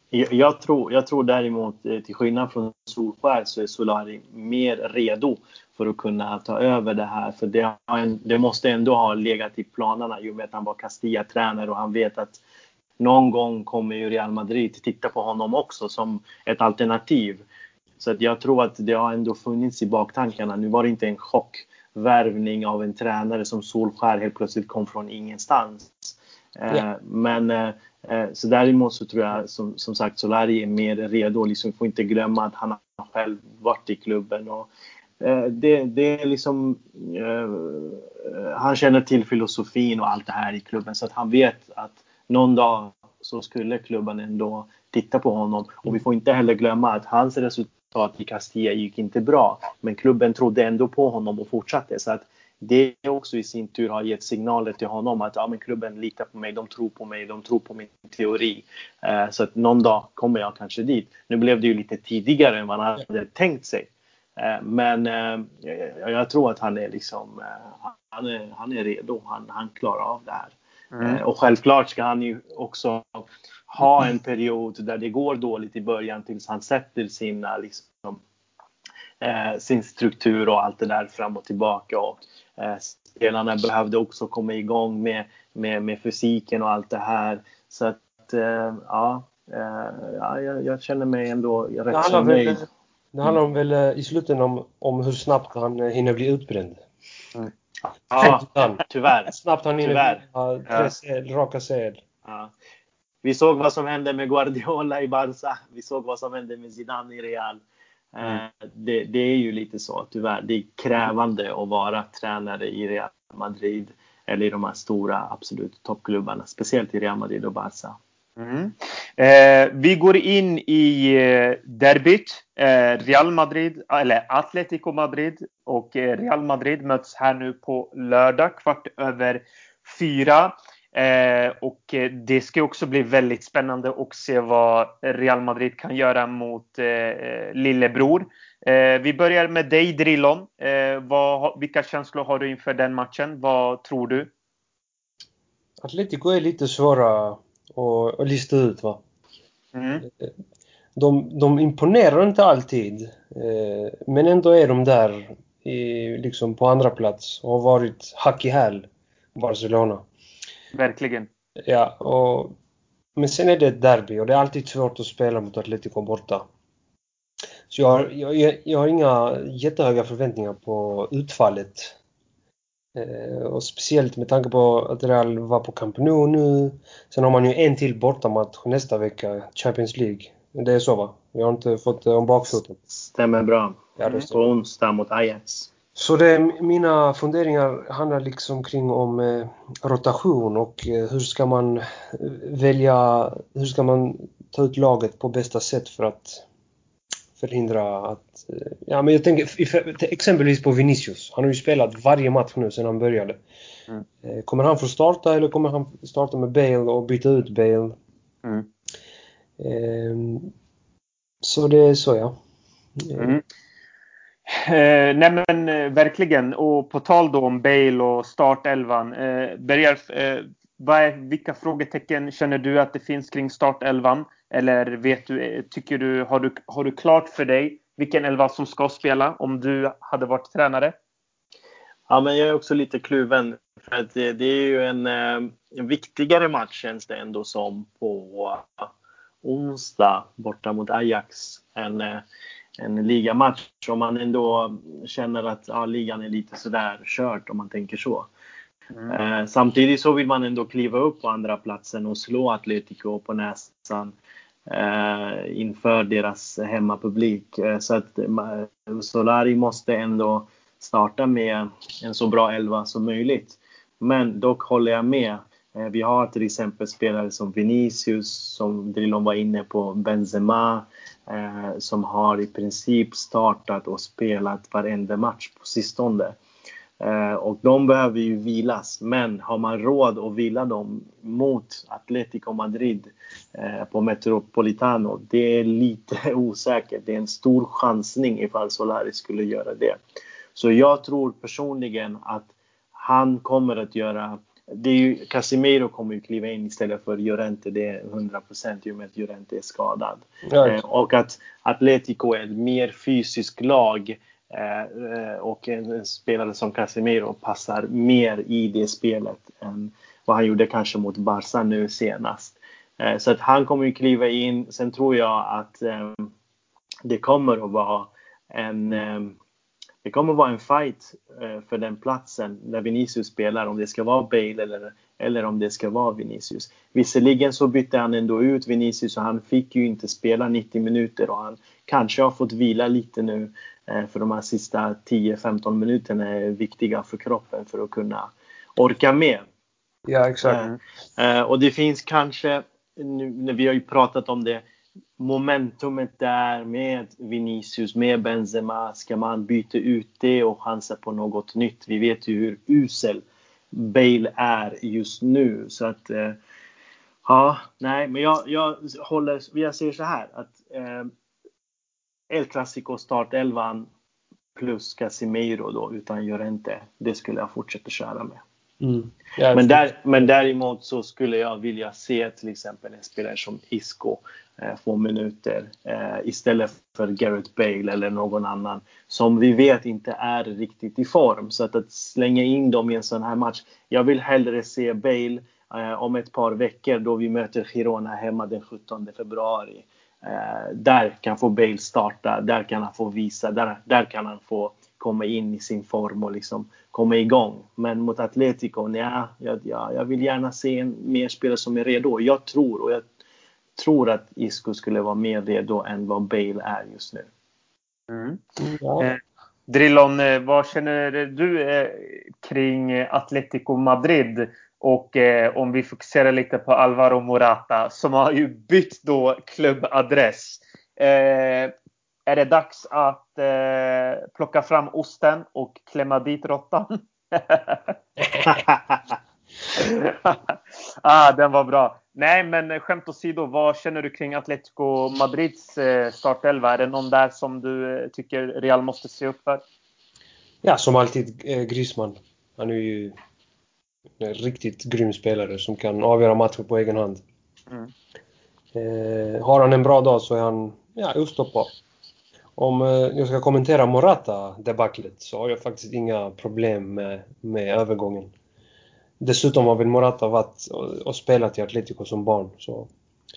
Jag, tror, jag tror däremot, eh, till skillnad från Solskär, så är Solari mer redo för att kunna ta över det här. För det, det måste ändå ha legat i planerna i och med att han var Castilla-tränare och han vet att någon gång kommer ju Real Madrid titta på honom också som ett alternativ. Så att jag tror att det har ändå funnits i baktankarna. Nu var det inte en chockvärvning av en tränare som Solskär helt plötsligt kom från ingenstans. Yeah. Men eh, eh, så däremot så tror jag som, som sagt Solari är mer redo. Liksom får inte glömma att han har själv varit i klubben. Och, eh, det, det är liksom, han känner till filosofin och allt det här i klubben så att han vet att någon dag så skulle klubben ändå titta på honom. Och vi får inte heller glömma att hans resultat i Castilla gick inte bra. Men klubben trodde ändå på honom och fortsatte. Så att det också i sin tur har gett signaler till honom att ja, men klubben litar på mig, de tror på mig, de tror på min teori. Eh, så att någon dag kommer jag kanske dit. Nu blev det ju lite tidigare än man hade tänkt sig. Eh, men eh, jag tror att han är liksom, eh, han är, han är redo, han, han klarar av det här. Mm. Eh, och självklart ska han ju också ha en period där det går dåligt i början tills han sätter sina, liksom, eh, sin struktur och allt det där fram och tillbaka. Och, spelarna behövde också komma igång med, med, med fysiken och allt det här. Så att, eh, ja, eh, ja jag, jag, känner mig ändå rätt så nöjd. Det handlar om väl i slutändan om, om hur snabbt han hinner bli utbränd. Mm. Ja, tyvärr. Snabbt han hinner tre sel, raka sel. Ja. Vi såg vad som hände med Guardiola i Barca. Vi såg vad som hände med Zidane i Real. Mm. Det, det, är ju lite så tyvärr. Det är krävande att vara tränare i Real Madrid eller i de här stora absolut toppklubbarna. Speciellt i Real Madrid och Barca. Mm. Eh, vi går in i eh, derbyt. Eh, Real Madrid, eller Atletico Madrid och eh, Real Madrid möts här nu på lördag kvart över fyra. Eh, och eh, det ska också bli väldigt spännande att se vad Real Madrid kan göra mot eh, lillebror. vi börjar med dig Drillon. Vad, vilka känslor har du inför den matchen? Vad tror du? Atletico är lite svåra och, och lista ut. Va? Mm. De, de imponerar inte alltid, eh, men ändå är de där i, liksom på andra plats och har varit hack i häl Barcelona. Verkligen. Ja, och, men sen är det ett derby och det är alltid svårt att spela mot Atletico borta. Så jag har, jag, jag har inga jättehöga förväntningar på utfallet. Eh, och speciellt med tanke på att Real var på Camp Nou nu. Sen har man ju en till bortamatch nästa vecka, Champions League. Det är så va? Jag har inte fått det om bakfoten. Stämmer bra. Ja, det På onsdag mot Ajax. Så det, mina funderingar handlar liksom kring om eh, rotation och eh, hur ska man eh, välja, hur ska man ta ut laget på bästa sätt för att förhindra att... eh, Ja men jag tänker exempelvis på Vinicius. Han har ju spelat varje match nu sedan han började. Mm. Eh, Kommer han få starta eller kommer han starta med Bale och byta ut Bale? Mm. Ehm, Så det är så ja. Mm. Eh, nej men eh, verkligen. Och på tal då om Bale och startelvan. Eh, Bergar, eh, vad är, vilka frågetecken känner du att det finns kring startelvan? Eller vet du, eh, tycker du, har du, har du klart för dig vilken elva som ska spela om du hade varit tränare? Ja, men jag är också lite kluven. För att det, det är ju en, eh, en viktigare match känns det ändå som på eh, onsdag borta mot Ajax. En, eh, en ligamatch. Om man ändå känner att ja, ligan är lite sådär kört om man tänker så. Eh, samtidigt så vill man ändå kliva upp på andra platsen och slå Atletico på näsan eh, inför deras hemmapublik. Eh, så att eh, Solari måste ändå starta med en så bra elva som möjligt. Men dock håller jag med. Eh, vi har till exempel spelare som Vinicius, som Drilon var inne på, Benzema, eh, som har i princip startat och spelat varenda match på sistone. Eh, och de behöver ju vilas. Men har man råd att vila dem mot Atletico Madrid eh, på Metropolitano, det är lite osäkert. Det är en stor chansning ifall Solari skulle göra det. Så jag tror personligen att han kommer att göra det är ju, Casemiro kommer ju kliva in istället för Llorente, det är 100% i och med att Llorente är skadad. Ja, Eh, och att Atletico är ett mer fysiskt lag eh, eh, och en, spelare som Casemiro passar mer i det spelet än vad han gjorde kanske mot Barca nu senast. Så att han kommer ju kliva in. Sen tror jag att det kommer att vara en det kommer vara en fight eh, för den platsen när Vinicius spelar, om det ska vara Bale eller, eller om det ska vara Vinicius. Visserligen så bytte han ändå ut Vinicius och han fick ju inte spela 90 minuter och han kanske har fått vila lite nu eh, för de här sista 10-15 minuterna är viktiga för kroppen för att kunna orka med. ja exakt. Eh, och det finns kanske, nu, vi har ju pratat om det, momentumet där med Vinicius, med Benzema, ska man byta ut det och chansa på något nytt? Vi vet ju hur usel Bale är just nu. Så att, eh, ja, nej, men jag, jag håller, jag säger så här att eh, El Clasico startelvan plus Casimiro då utan Llorente, det skulle jag fortsätta köra med. Mm. Men, där, men däremot så skulle jag vilja se till exempel en spelare som Isco eh, få minuter eh, istället för Gareth Bale eller någon annan som vi vet inte är riktigt i form. Så att, att slänga in dem i en sån här match. Jag vill hellre se Bale eh, om ett par veckor då vi möter Girona hemma den 17 februari. Eh, där kan få Bale starta, där kan han få visa, där, där kan han få komma in i sin form och liksom komma igång. Men mot Atletico, nja, jag, jag, jag vill gärna se en mer spelare som är redo. Jag tror, och jag tror att Isco skulle vara mer redo än vad Bale är just nu. Mm. Ja. Eh, Drillon, eh, vad känner du eh, kring Atletico Madrid? Och eh, om vi fokuserar lite på Alvaro Morata som har ju bytt då klubbadress. Eh, är det dags att eh, plocka fram osten och klämma dit råttan? ah, den var bra. Nej, men skämt åsido, vad känner du kring Atletico Madrids eh, startelva? Är det någon där som du eh, tycker Real måste se upp för? Ja, som alltid eh, Griezmann. Han är ju en riktigt grym spelare som kan avgöra matcher på egen hand. Mm. Eh, har han en bra dag så är han ja, ostoppbar. Om eh, jag ska kommentera Morata-debaclet så har jag faktiskt inga problem med, med övergången. Dessutom har väl Morata varit och, och spelat i Atletico som barn. Så